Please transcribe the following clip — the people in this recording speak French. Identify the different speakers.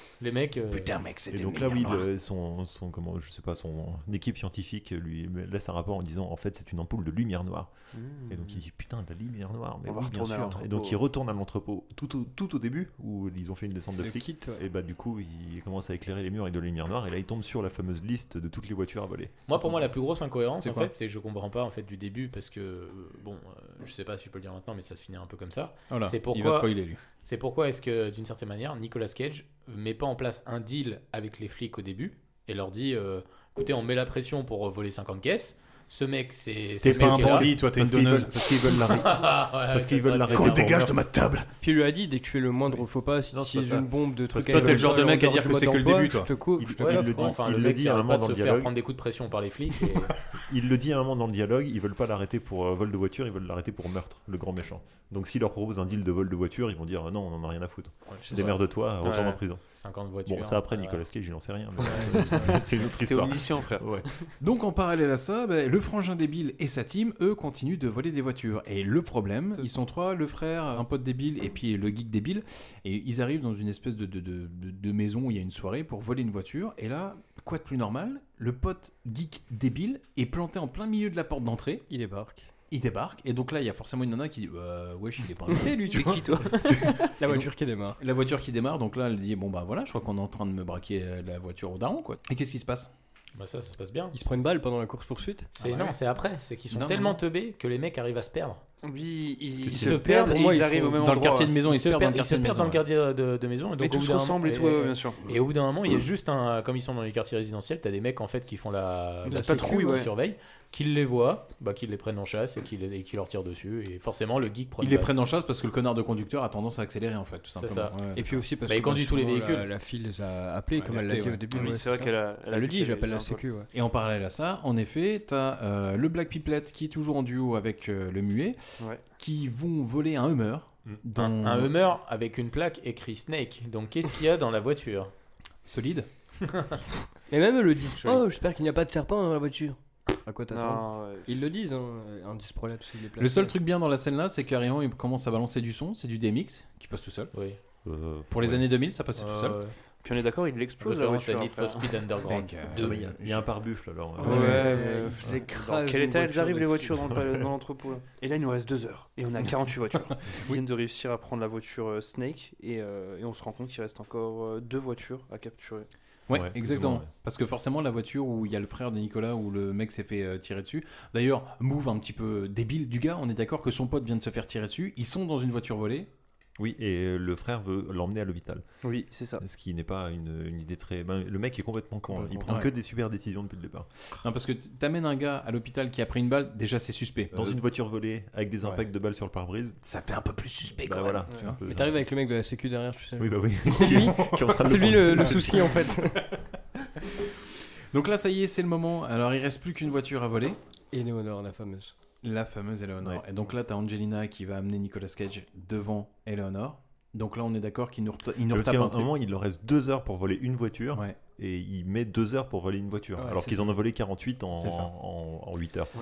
Speaker 1: Les mecs. euh,
Speaker 2: Putain, mec, c'était
Speaker 3: Et donc là, oui, le- son, son- comment, je sais pas, son équipe scientifique lui laisse un rapport en disant en fait, c'est une ampoule de lumière noire.
Speaker 4: Mm.
Speaker 3: Et
Speaker 1: Mhm.
Speaker 3: donc il dit putain, de la lumière noire, mais
Speaker 4: On va
Speaker 3: oui, bien
Speaker 4: retourner à
Speaker 3: sûr.
Speaker 4: l'entrepôt.
Speaker 3: Et donc il retourne à l'entrepôt tout au, tout au début où ils ont fait une descente de
Speaker 5: Le
Speaker 3: flics.
Speaker 5: kit, ouais.
Speaker 3: Et bah, du coup, il commence à éclairer les murs avec de la lumière noire. Et là, il tombe sur la fameuse liste de toutes les voitures à voler.
Speaker 1: Moi, pour moi, la plus grosse incohérence,
Speaker 3: C'est
Speaker 1: en
Speaker 3: quoi
Speaker 1: fait, c'est que je comprends pas en fait du début parce que euh, bon, euh, je sais pas si je peux le dire maintenant, mais ça se finit un peu comme ça.
Speaker 2: Voilà,
Speaker 1: c'est
Speaker 2: il
Speaker 1: pourquoi.
Speaker 2: va spoiler, lui.
Speaker 1: C'est pourquoi est-ce que d'une certaine manière, Nicolas Cage met pas en place un deal avec les flics au début et leur dit, euh, écoutez, on met la pression pour euh, voler 50 caisses. Ce mec, c'est.
Speaker 3: T'es
Speaker 1: ce
Speaker 3: pas
Speaker 1: mec
Speaker 3: un
Speaker 1: est là.
Speaker 3: bandit, toi, t'es une Parce qu'ils donneuse. veulent- parce qu'ils veulent l'arrêter.
Speaker 1: Voilà,
Speaker 3: Parce qu'ils
Speaker 1: Ah, ça
Speaker 3: veulent
Speaker 1: serait
Speaker 3: l'arrêter.
Speaker 1: clairement
Speaker 3: Qu'on dégage de ma
Speaker 5: table Puis il lui a dit dès que tu fais le moindre faux pas, si
Speaker 3: Non,
Speaker 5: tu
Speaker 3: c'est
Speaker 5: utilises
Speaker 3: pas ça.
Speaker 5: une bombe de
Speaker 3: Parce
Speaker 5: trucs
Speaker 3: que toi, t'es le genre de
Speaker 5: et en
Speaker 3: mec à
Speaker 5: dehors
Speaker 3: dire
Speaker 5: du
Speaker 3: que
Speaker 5: mode
Speaker 3: c'est que le
Speaker 5: d'emploi,
Speaker 3: début, toi.
Speaker 5: Je te coupe.
Speaker 3: Il-
Speaker 5: je te
Speaker 3: il
Speaker 5: coupe.
Speaker 3: le dit.
Speaker 1: Enfin,
Speaker 3: Il
Speaker 1: le
Speaker 3: le
Speaker 1: mec
Speaker 3: dit
Speaker 1: qui
Speaker 3: à un
Speaker 1: arrête
Speaker 3: moment
Speaker 1: pas de
Speaker 3: dans
Speaker 1: se
Speaker 3: le
Speaker 1: faire
Speaker 3: dialogue.
Speaker 1: prendre des coups de pression par les flics. et-
Speaker 3: Il le dit à un moment dans le dialogue, ils veulent pas l'arrêter pour euh, vol de voiture, ils veulent l'arrêter pour meurtre, le grand méchant. Donc s'il leur propose un deal de vol de voiture, ils vont dire euh, non, on en a rien à foutre.
Speaker 1: Ouais, c'est
Speaker 3: Démerde-toi,
Speaker 1: ça.
Speaker 3: retourne
Speaker 1: Ouais.
Speaker 3: en prison.
Speaker 1: 50 voitures,
Speaker 3: Bon, ça après
Speaker 1: ouais.
Speaker 3: Nicolas Cage, j'en sais rien. mais c'est-
Speaker 1: Ouais, c'est ça.
Speaker 3: c'est une autre
Speaker 4: T'es
Speaker 3: histoire.
Speaker 4: omniscient, frère.
Speaker 3: Ouais.
Speaker 2: Donc en parallèle à ça, bah, le frangin débile et sa team, eux, continuent de voler des voitures. Et le problème, ils sont trois, le frère, un pote débile et puis le geek débile. Et ils arrivent dans une espèce de, de- de- de- de maison où il y a une soirée pour voler une voiture. Et là, quoi de plus normal Le pote geek débile est planté en plein milieu de la porte d'entrée.
Speaker 5: Il débarque.
Speaker 2: Il débarque. Et donc là, il y a forcément une nana qui dit euh, Wesh, il est pas invité lui, tu
Speaker 5: T'es
Speaker 2: vois.
Speaker 5: qui, toi La
Speaker 2: Et donc,
Speaker 5: voiture qui démarre.
Speaker 2: La voiture qui démarre, donc là, elle dit Bon bah voilà, je crois qu'on est en train de me braquer euh, la voiture au daron, quoi. Et qu'est-ce qui se passe
Speaker 1: Bah ça, ça se passe bien.
Speaker 5: Il se prend une balle pendant la course poursuite.
Speaker 1: C'est non, c'est après, c'est qu'ils sont
Speaker 2: Non,
Speaker 1: tellement
Speaker 2: non, non.
Speaker 1: teubés que les mecs arrivent à se perdre.
Speaker 4: Oui, ils,
Speaker 1: Ils
Speaker 4: se perdent et ils arrivent au même endroit.
Speaker 1: ils se perdent, ils se perdent dans le quartier de, de maison. Et, donc,
Speaker 4: Et
Speaker 1: au bout
Speaker 4: tous
Speaker 1: d'un
Speaker 4: ressemblent et
Speaker 1: moment-
Speaker 4: tout, ouais, bien sûr.
Speaker 1: Et au bout d'un moment, il y a juste un. Comme ils sont dans les quartiers résidentiels, t'as des mecs en fait qui font la,
Speaker 4: La
Speaker 1: la
Speaker 4: patrouille,
Speaker 1: sécu,
Speaker 4: ouais.
Speaker 1: qui surveillent, qui les voient, bah, qui les prennent en chasse et qui, les- et qui leur tirent dessus. Et forcément, le geek prend.
Speaker 2: Ils
Speaker 1: une
Speaker 2: les
Speaker 1: balle.
Speaker 2: prennent en chasse parce que le connard de conducteur a tendance à accélérer en fait, tout
Speaker 1: C'est
Speaker 2: simplement.
Speaker 1: ça.
Speaker 2: Ouais.
Speaker 5: Et puis aussi parce
Speaker 1: Bah, il
Speaker 5: que bah,
Speaker 1: conduit tous les
Speaker 5: souvent, la-
Speaker 1: véhicules.
Speaker 5: La, fille les a appelés,
Speaker 2: Ouais,
Speaker 5: comme elle l'a
Speaker 2: alerté,
Speaker 5: dit
Speaker 2: ouais.
Speaker 5: au début.
Speaker 4: Oui,
Speaker 5: ouais,
Speaker 4: c'est vrai
Speaker 5: ça.
Speaker 4: qu'elle a- elle a
Speaker 5: Elle le
Speaker 4: dit
Speaker 5: dit,
Speaker 4: qu'elle
Speaker 5: j'appelle
Speaker 4: avait
Speaker 5: la
Speaker 4: un peu.
Speaker 5: sécu, ouais.
Speaker 2: Et en parallèle à ça, en effet, t'as euh, le Black Pipelette qui est toujours en duo avec euh, le muet,
Speaker 4: Ouais.
Speaker 2: qui vont voler un Hummer. dans-
Speaker 1: Mm. Un, un Hummer avec une plaque écrit Snake. Donc qu'est-ce qu'il y a dans la voiture
Speaker 2: solide.
Speaker 5: Mais même elle le dit. Oh, j'espère qu'il n'y a pas de serpent dans la voiture. À quoi t'attends
Speaker 4: Non, ouais.
Speaker 5: Ils le disent, hein, un disprolapse, il est placé.
Speaker 2: Le seul truc bien dans la scène là, c'est carrément ils commencent à balancer du son, c'est du DMX qui passe tout seul.
Speaker 1: Oui. Euh,
Speaker 3: Euh,
Speaker 2: Pour les
Speaker 3: ouais.
Speaker 2: années 2000, ça passait
Speaker 1: Ouais,
Speaker 2: tout seul.
Speaker 1: ouais.
Speaker 4: Puis on est d'accord, il l'explose la
Speaker 1: Référence à
Speaker 4: voiture.
Speaker 1: Need for
Speaker 4: après, hein.
Speaker 1: Speed Underground. Mec, euh, Deux.
Speaker 3: Ah bah, Il y a- il y, a un pare-buffle alors. euh,
Speaker 4: Ouais, mais-
Speaker 3: je
Speaker 4: dans Quel état elles arrivent les voitures dans le pal- dans l'entrepôt là Et là, il nous reste deux heures et on a 48 voitures. Ils viennent de réussir à prendre la voiture euh, Snake et, euh, et on se rend compte qu'il reste encore euh, deux voitures à capturer.
Speaker 2: Ouais,
Speaker 3: Ouais,
Speaker 2: exactement.
Speaker 3: plus ou moins, ouais.
Speaker 2: Parce que forcément, la voiture où il y a le frère de Nicolas, où le mec s'est fait euh, tirer dessus. D'ailleurs, move un petit peu débile du gars. On est d'accord que son pote vient de se faire tirer dessus. Ils sont dans une voiture volée.
Speaker 3: Oui, et euh, le frère veut l'emmener à l'hôpital.
Speaker 4: Oui, c'est ça.
Speaker 3: Ce qui n'est pas une, une idée très. ben, le mec est complètement con. hein. Il
Speaker 2: Complètement,
Speaker 3: prend
Speaker 2: ouais.
Speaker 3: que des super décisions depuis le départ.
Speaker 2: Non, parce que t- t'amènes un gars à l'hôpital qui a pris une balle, déjà c'est suspect.
Speaker 3: Dans
Speaker 2: Euh,
Speaker 3: une voiture volée avec des impacts de balles sur le pare-brise.
Speaker 2: Ça fait un peu plus suspect
Speaker 3: Bah
Speaker 2: quand
Speaker 3: voilà,
Speaker 2: même.
Speaker 3: c'est
Speaker 2: tu
Speaker 3: un
Speaker 2: vois.
Speaker 3: peu-
Speaker 5: Mais t'arrives avec le mec de la sécu derrière, tu sais.
Speaker 3: Oui, bah oui.
Speaker 5: C'est lui,
Speaker 3: Qui est en train de
Speaker 5: c'est lui le,
Speaker 3: prendre.
Speaker 5: le souci en fait.
Speaker 2: Donc là, ça y est, c'est le moment. Alors, il reste plus qu'une voiture à voler.
Speaker 5: Eleonore, la fameuse.
Speaker 2: La fameuse Eleonore. Et donc là, t'as Angelina qui va amener Nicolas Cage devant Eleonore. Donc là, on est d'accord qu'il nous, reta- il nous
Speaker 3: Parce
Speaker 2: retape
Speaker 3: qu'à
Speaker 2: un
Speaker 3: un
Speaker 2: truc.
Speaker 3: moment, il leur reste deux heures pour voler une voiture.
Speaker 2: Ouais.
Speaker 3: Et il met deux heures pour voler une voiture.
Speaker 2: Ouais,
Speaker 3: alors
Speaker 2: c'est
Speaker 3: qu'ils
Speaker 2: ça.
Speaker 3: en ont volé 48 en,
Speaker 2: C'est ça.
Speaker 3: en, 8 heures.